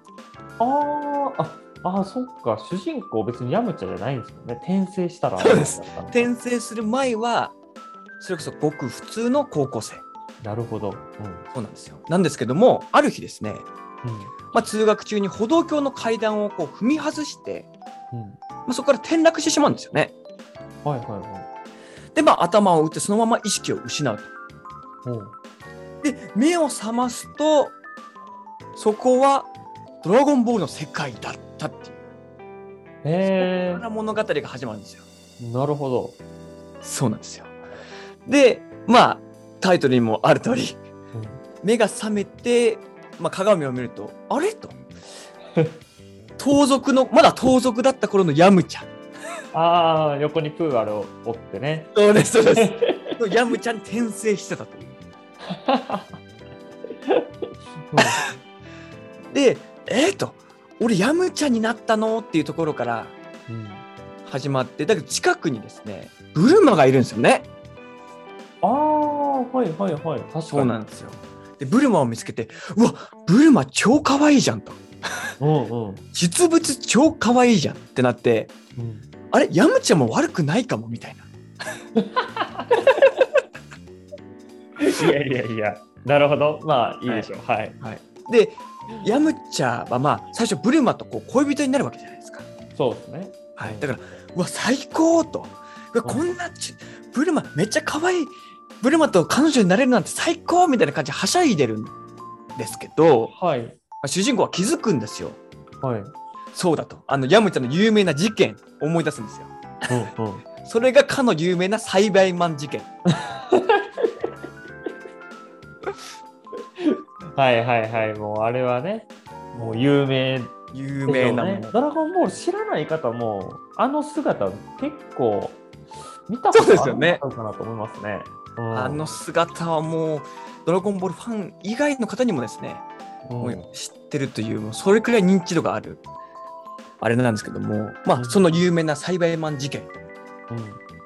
あーあ。ああ、そっか、主人公別にヤムチャじゃないんですよね。転生したら。そうです転転生する前はそれこそごく普通の高校生なるほど。そうなんですよなんですけどもある日ですね、うん。まあ、通学中に歩道橋の階段をこう踏み外して、うん。うん。まあ、そこから転落してしまうんですよねはいはいはい。でまあ頭を打ってそのまま意識を失うとおうで目を覚ますとそこは「ドラゴンボール」の世界だったっていう、えそんな物語が始まるんですよー、なるほど。そうなんですよでまあタイトルにもある通りうん目が覚めて、まあ、鏡を見るとあれと 盗賊のまだ盗賊だった頃のヤムチャああ、横にプーアルを折ってね。そうですそうです のヤムチャに転生してたというでえっ、と俺ヤムチャになったのっていうところからうんうん始まってだけど近くにですねブルマがいるんですよねああ、はいはいはい。確かに。んですよでブルマを見つけてうわブルマ超可愛いじゃんとうんうん。実物超可愛いじゃんってなってうん、あれヤムチャも悪くないかもみたいない やいやいや、なるほど。まあいいでしょう。はい。でヤムチャはまあ最初ブルマとこう恋人になるわけじゃないですかそうですね。はい、だからうわ最高とうわうんこんなちブルマめっちゃ可愛いブルマと彼女になれるなんて最高みたいな感じではしゃいでるんですけどまはい。あ主人公は気づくんですよはい。そうだとあのヤムちゃんの有名な事件思い出すんですようんうん。それがかの有名な栽培マン事件はいはいはい。もうあれはね、もう有名でし有ょうね名なもの、ドラゴンボール知らない方も、あの姿結構見たそうでことすあよるねかなと思いますね。うんあの姿はもうドラゴンボールファン以外の方にもですね、もうんう知ってるというもうそれくらい認知度があるあれなんですけどもまうあんその有名な栽培マン事件うん